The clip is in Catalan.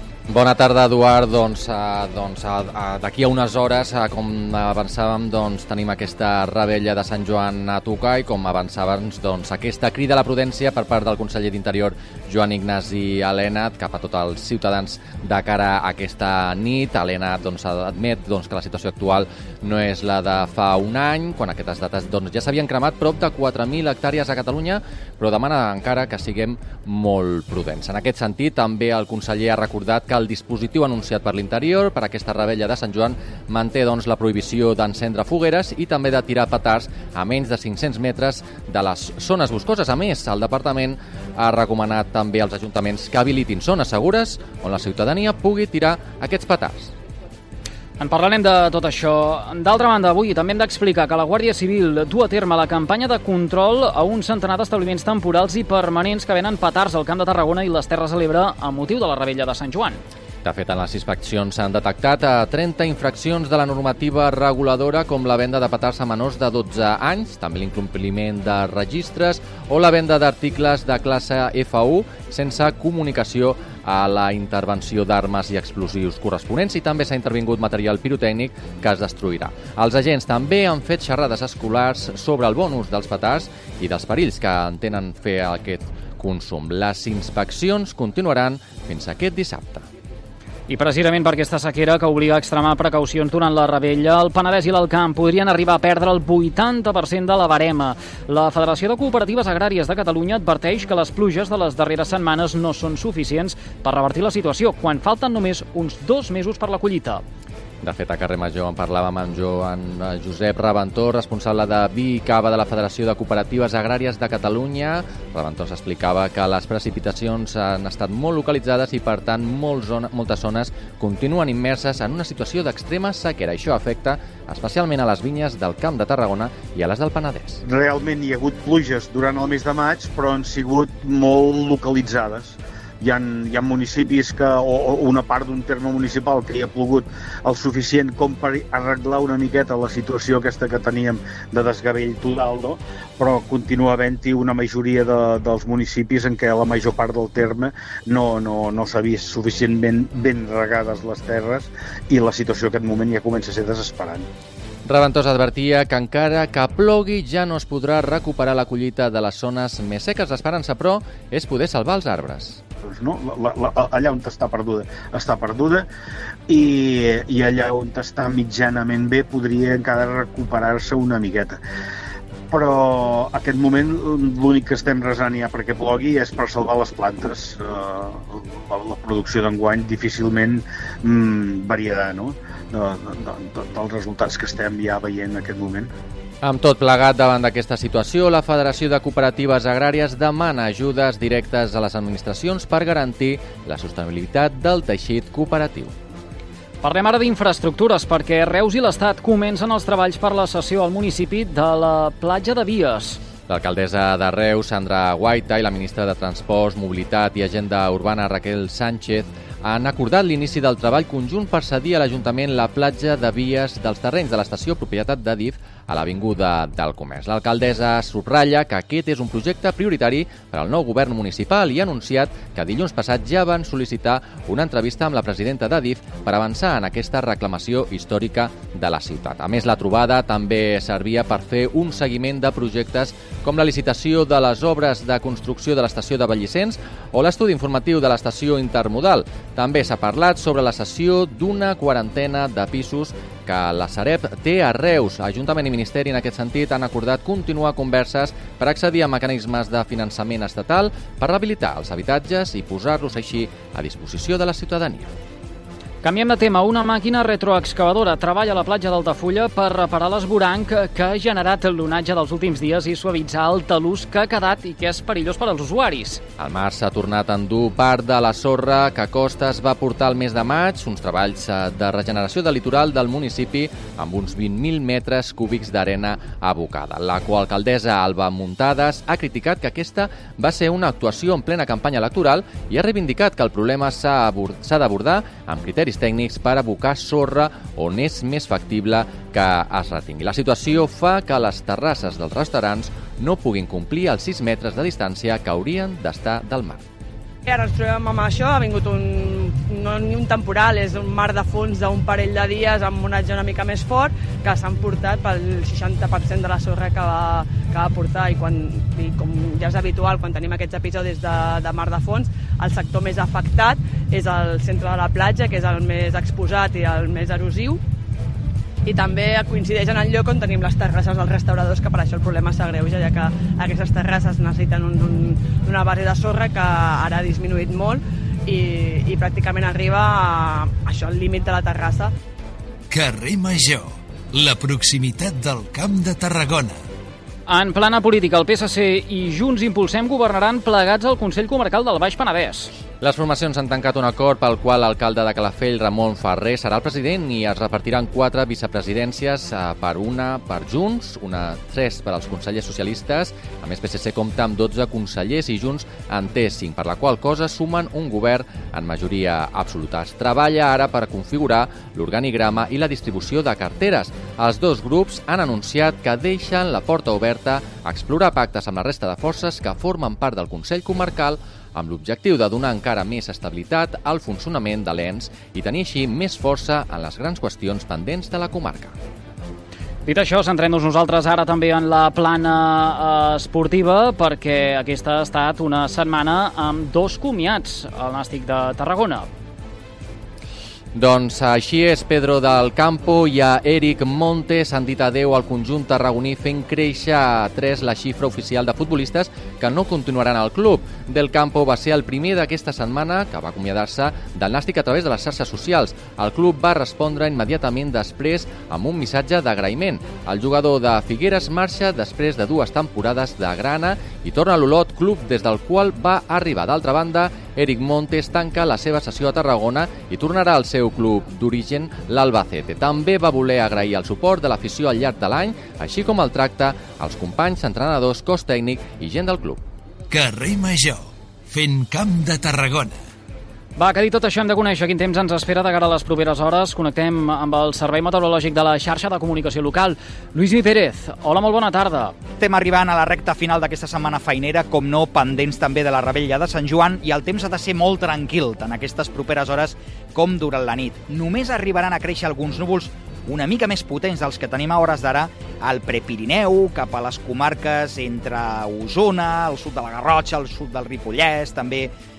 Bona tarda, Eduard. Doncs, uh, doncs uh, d'aquí a unes hores, uh, com avançàvem, doncs, tenim aquesta rebella de Sant Joan a tocar i com avançàvem, doncs, aquesta crida a la prudència per part del conseller d'Interior, Joan Ignasi Alenat, cap a tots els ciutadans de cara a aquesta nit. Alenat doncs, admet doncs, que la situació actual no és la de fa un any, quan aquestes dates doncs, ja s'havien cremat prop de 4.000 hectàrees a Catalunya, però demana encara que siguem molt prudents. En aquest sentit, també el conseller ha recordat que el dispositiu anunciat per l'Interior per aquesta rebella de Sant Joan manté doncs, la prohibició d'encendre fogueres i també de tirar petards a menys de 500 metres de les zones boscoses. A més, el departament ha recomanat també als ajuntaments que habilitin zones segures on la ciutadania pugui tirar aquests petards. En parlarem de tot això. D'altra banda, avui també hem d'explicar que la Guàrdia Civil du a terme la campanya de control a un centenar d'establiments temporals i permanents que venen petards al Camp de Tarragona i les Terres de l'Ebre a motiu de la rebella de Sant Joan. De fet, en les inspeccions s'han detectat a 30 infraccions de la normativa reguladora com la venda de petards a menors de 12 anys, també l'incompliment de registres o la venda d'articles de classe F1 sense comunicació a la intervenció d'armes i explosius corresponents i també s'ha intervingut material pirotècnic que es destruirà. Els agents també han fet xerrades escolars sobre el bon ús dels petards i dels perills que entenen fer aquest consum. Les inspeccions continuaran fins aquest dissabte. I precisament per aquesta sequera que obliga a extremar precaucions durant la rebella, el Penedès i l'Alcamp podrien arribar a perdre el 80% de la barema. La Federació de Cooperatives Agràries de Catalunya adverteix que les pluges de les darreres setmanes no són suficients per revertir la situació, quan falten només uns dos mesos per la collita. De fet, a carrer Major en parlàvem amb Joan Josep Reventó, responsable de Vi i Cava de la Federació de Cooperatives Agràries de Catalunya. Reventó s'explicava que les precipitacions han estat molt localitzades i, per tant, zona, moltes zones continuen immerses en una situació d'extrema sequera. Això afecta especialment a les vinyes del Camp de Tarragona i a les del Penedès. Realment hi ha hagut pluges durant el mes de maig, però han sigut molt localitzades hi ha, hi ha municipis que, o, o una part d'un terme municipal que hi ha plogut el suficient com per arreglar una miqueta la situació aquesta que teníem de desgavell total, no? però continua havent-hi una majoria de, dels municipis en què la major part del terme no, no, no s'ha vist suficientment ben regades les terres i la situació en aquest moment ja comença a ser desesperant. Reventós advertia que encara que plogui ja no es podrà recuperar la collita de les zones més seques. L'esperança, però, és poder salvar els arbres doncs, no? La, la, allà on està perduda està perduda i, i allà on està mitjanament bé podria encara recuperar-se una miqueta però aquest moment l'únic que estem resant ja perquè plogui és per salvar les plantes uh, la, la producció d'enguany difícilment mm, variarà no? de, de, de, dels resultats que estem ja veient en aquest moment amb tot plegat davant d'aquesta situació, la Federació de Cooperatives Agràries demana ajudes directes a les administracions per garantir la sostenibilitat del teixit cooperatiu. Parlem ara d'infraestructures, perquè Reus i l'Estat comencen els treballs per la cessió al municipi de la platja de Vies. L'alcaldessa de Reus, Sandra Guaita, i la ministra de Transports, Mobilitat i Agenda Urbana, Raquel Sánchez, han acordat l'inici del treball conjunt per cedir a l'Ajuntament la platja de vies dels terrenys de l'estació propietat d'Adif a l'Avinguda del Comerç. L'alcaldessa subratlla que aquest és un projecte prioritari per al nou govern municipal i ha anunciat que dilluns passat ja van sol·licitar una entrevista amb la presidenta d'Adif per avançar en aquesta reclamació històrica de la ciutat. A més, la trobada també servia per fer un seguiment de projectes com la licitació de les obres de construcció de l'estació de Vallicens o l'estudi informatiu de l'estació intermodal. També s'ha parlat sobre la cessió d'una quarantena de pisos que la Sareb té a Reus. Ajuntament i Ministeri en aquest sentit han acordat continuar converses per accedir a mecanismes de finançament estatal per rehabilitar els habitatges i posar-los així a disposició de la ciutadania. Canviem de tema. Una màquina retroexcavadora treballa a la platja d'Altafulla per reparar l'esboranc que ha generat l'onatge dels últims dies i suavitzar el talús que ha quedat i que és perillós per als usuaris. El mar s'ha tornat a endur part de la sorra que Costa es va portar el mes de maig, uns treballs eh, de regeneració del litoral del municipi amb uns 20.000 metres cúbics d'arena abocada. La coalcaldessa Alba Muntades ha criticat que aquesta va ser una actuació en plena campanya electoral i ha reivindicat que el problema s'ha d'abordar amb criteris criteris tècnics per abocar sorra on és més factible que es retingui. La situació fa que les terrasses dels restaurants no puguin complir els 6 metres de distància que haurien d'estar del mar. Ara ens trobem amb això, ha vingut un, no ni un temporal, és un mar de fons d'un parell de dies amb un onatge una mica més fort que s'han portat pel 60% de la sorra que va, que va portar. I, quan, i com ja és habitual quan tenim aquests episodis de, de mar de fons, el sector més afectat és el centre de la platja, que és el més exposat i el més erosiu, i també coincideix en el lloc on tenim les terrasses dels restauradors, que per això el problema s'agreuja, ja que aquestes terrasses necessiten un, un, una base de sorra que ara ha disminuït molt i, i pràcticament arriba a, això al límit de la terrassa. Carrer Major, la proximitat del Camp de Tarragona. En plana política, el PSC i Junts Impulsem governaran plegats al Consell Comarcal del Baix Penedès. Les formacions han tancat un acord pel qual l'alcalde de Calafell, Ramon Ferrer, serà el president i es repartiran quatre vicepresidències eh, per una per Junts, una tres per als consellers socialistes. A més, PSC compta amb 12 consellers i Junts en té 5, per la qual cosa sumen un govern en majoria absoluta. Es treballa ara per configurar l'organigrama i la distribució de carteres. Els dos grups han anunciat que deixen la porta oberta a explorar pactes amb la resta de forces que formen part del Consell Comarcal amb l'objectiu de donar encara més estabilitat al funcionament de l'ENS i tenir així més força en les grans qüestions pendents de la comarca. Dit això, centrem-nos nosaltres ara també en la plana eh, esportiva perquè aquesta ha estat una setmana amb dos comiats al Nàstic de Tarragona. Doncs així és Pedro del Campo i a Eric Montes han dit adeu al conjunt tarragoní fent créixer a 3 la xifra oficial de futbolistes que no continuaran al club. Del Campo va ser el primer d'aquesta setmana que va acomiadar-se del Nàstic a través de les xarxes socials. El club va respondre immediatament després amb un missatge d'agraïment. El jugador de Figueres marxa després de dues temporades de grana i torna a l'Olot, club des del qual va arribar. D'altra banda, Eric Montes tanca la seva sessió a Tarragona i tornarà al seu club d'origen, l'Albacete. També va voler agrair el suport de l'afició al llarg de l'any, així com el tracte als companys, entrenadors, cos tècnic i gent del club. Carrer Major, fent camp de Tarragona. Va, que dit tot això hem de conèixer quin temps ens espera de cara a les properes hores. Connectem amb el Servei Meteorològic de la xarxa de comunicació local. Lluís Mi Pérez, hola, molt bona tarda. Estem arribant a la recta final d'aquesta setmana feinera, com no, pendents també de la rebella de Sant Joan, i el temps ha de ser molt tranquil, tant aquestes properes hores com durant la nit. Només arribaran a créixer alguns núvols una mica més potents dels que tenim a hores d'ara al Prepirineu, cap a les comarques entre Osona, el sud de la Garrotxa, el sud del Ripollès, també